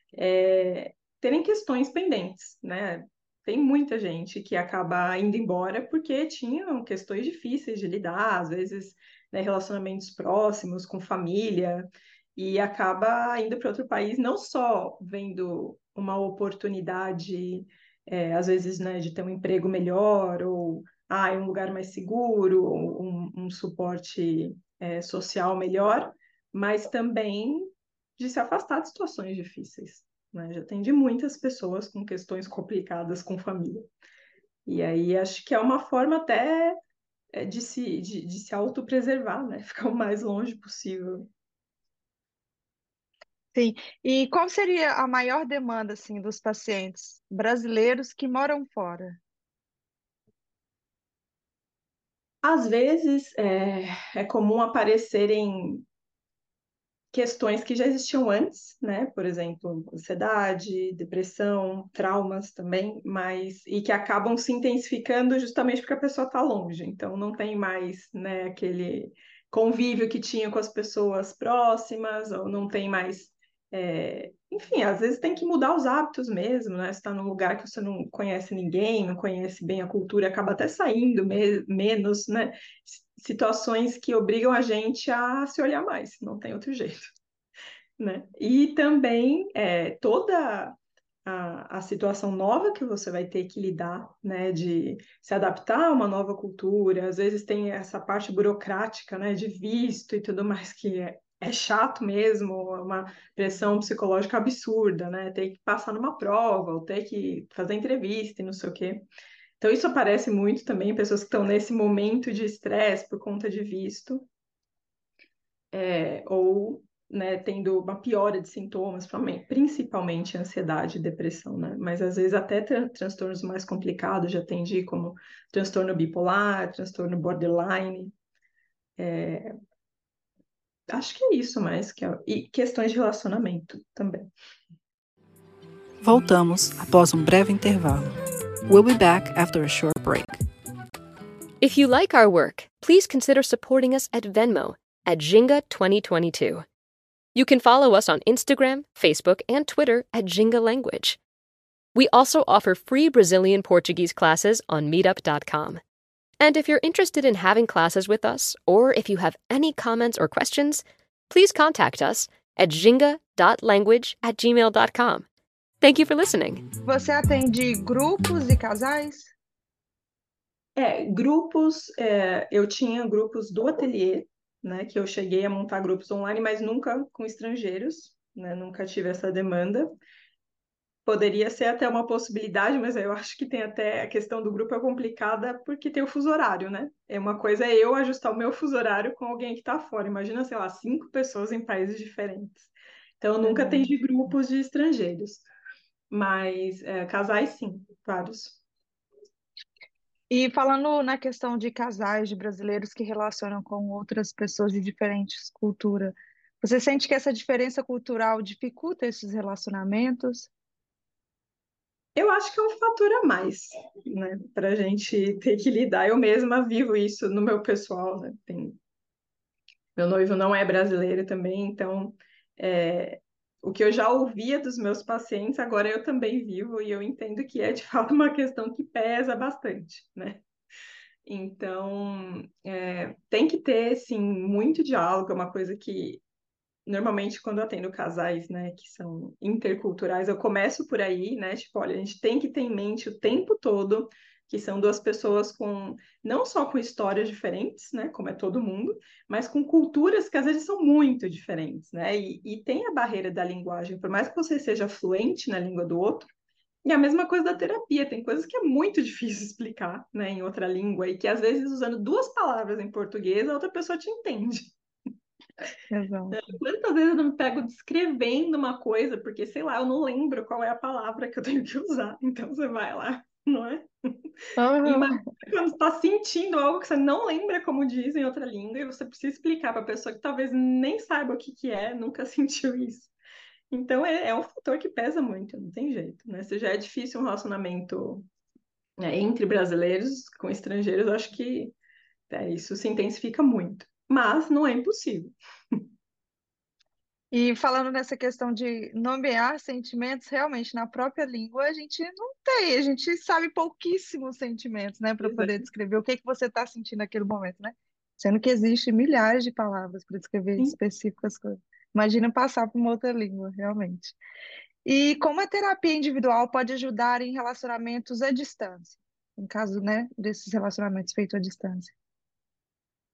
é, terem questões pendentes, né? Tem muita gente que acaba indo embora porque tinham questões difíceis de lidar, às vezes né, relacionamentos próximos com família, e acaba indo para outro país, não só vendo uma oportunidade, é, às vezes, né, de ter um emprego melhor, ou ah, um lugar mais seguro, um, um suporte é, social melhor, mas também de se afastar de situações difíceis. Né? Já atendi muitas pessoas com questões complicadas com família. E aí acho que é uma forma até é, de se, de, de se autopreservar, né? Ficar o mais longe possível. Sim. E qual seria a maior demanda assim dos pacientes brasileiros que moram fora? Às vezes é, é comum aparecerem questões que já existiam antes, né? Por exemplo, ansiedade, depressão, traumas também, mas e que acabam se intensificando justamente porque a pessoa está longe. Então não tem mais, né, aquele convívio que tinha com as pessoas próximas, ou não tem mais é, enfim, às vezes tem que mudar os hábitos mesmo, né? Você está num lugar que você não conhece ninguém, não conhece bem a cultura, acaba até saindo me menos, né? Situações que obrigam a gente a se olhar mais, não tem outro jeito, né? E também é, toda a, a situação nova que você vai ter que lidar, né? De se adaptar a uma nova cultura, às vezes tem essa parte burocrática, né? De visto e tudo mais que é, é chato mesmo, é uma pressão psicológica absurda, né? Ter que passar numa prova, ou ter que fazer entrevista e não sei o quê. Então, isso aparece muito também pessoas que estão nesse momento de estresse por conta de visto, é, ou né, tendo uma piora de sintomas, principalmente ansiedade e depressão, né? Mas às vezes até tran transtornos mais complicados, já atendi como transtorno bipolar, transtorno borderline, é, acho que é isso mais que é, e questões de relacionamento também. Voltamos após um breve intervalo. We'll be back after a short break. If you like our work, please consider supporting us at Venmo at Jinga 2022. You can follow us on Instagram, Facebook, and Twitter at Jinga Language. We also offer free Brazilian Portuguese classes on meetup.com. And if you're interested in having classes with us, or if you have any comments or questions, please contact us at jinga.language at gmail.com. Thank you for listening. Você atende grupos e casais? É, grupos, é, eu tinha grupos do ateliê, né, que eu cheguei a montar grupos online, mas nunca com estrangeiros, né, nunca tive essa demanda. Poderia ser até uma possibilidade, mas eu acho que tem até a questão do grupo é complicada porque tem o fuso horário, né? É uma coisa é eu ajustar o meu fuso horário com alguém que está fora. Imagina, sei lá, cinco pessoas em países diferentes. Então, eu nunca uhum. atendi grupos de estrangeiros, mas é, casais, sim, vários. E falando na questão de casais de brasileiros que relacionam com outras pessoas de diferentes culturas, você sente que essa diferença cultural dificulta esses relacionamentos? Eu acho que é um fator a mais, né, para a gente ter que lidar. Eu mesma vivo isso no meu pessoal, né? Tem... Meu noivo não é brasileiro também, então é... o que eu já ouvia dos meus pacientes, agora eu também vivo e eu entendo que é de fato uma questão que pesa bastante, né? Então, é... tem que ter, sim, muito diálogo, é uma coisa que normalmente quando eu atendo casais, né, que são interculturais, eu começo por aí, né, tipo, olha, a gente tem que ter em mente o tempo todo que são duas pessoas com não só com histórias diferentes, né, como é todo mundo, mas com culturas que às vezes são muito diferentes, né, e, e tem a barreira da linguagem, por mais que você seja fluente na língua do outro, e a mesma coisa da terapia, tem coisas que é muito difícil explicar, né, em outra língua, e que às vezes usando duas palavras em português, a outra pessoa te entende. Exato. Quantas vezes eu não me pego descrevendo uma coisa, porque, sei lá, eu não lembro qual é a palavra que eu tenho que usar. Então você vai lá, não é? Uhum. quando está sentindo algo que você não lembra como diz em outra língua, e você precisa explicar para a pessoa que talvez nem saiba o que, que é, nunca sentiu isso. Então é, é um fator que pesa muito, não tem jeito, né? Se já é difícil um relacionamento né, entre brasileiros com estrangeiros, eu acho que é, isso se intensifica muito mas não é impossível. E falando nessa questão de nomear sentimentos, realmente na própria língua a gente não tem, a gente sabe pouquíssimos sentimentos, né, para poder descrever o que é que você está sentindo naquele momento, né? Sendo que existe milhares de palavras para descrever Sim. específicas coisas. Imagina passar para uma outra língua, realmente. E como a terapia individual pode ajudar em relacionamentos à distância, em caso, né, desses relacionamentos feitos à distância?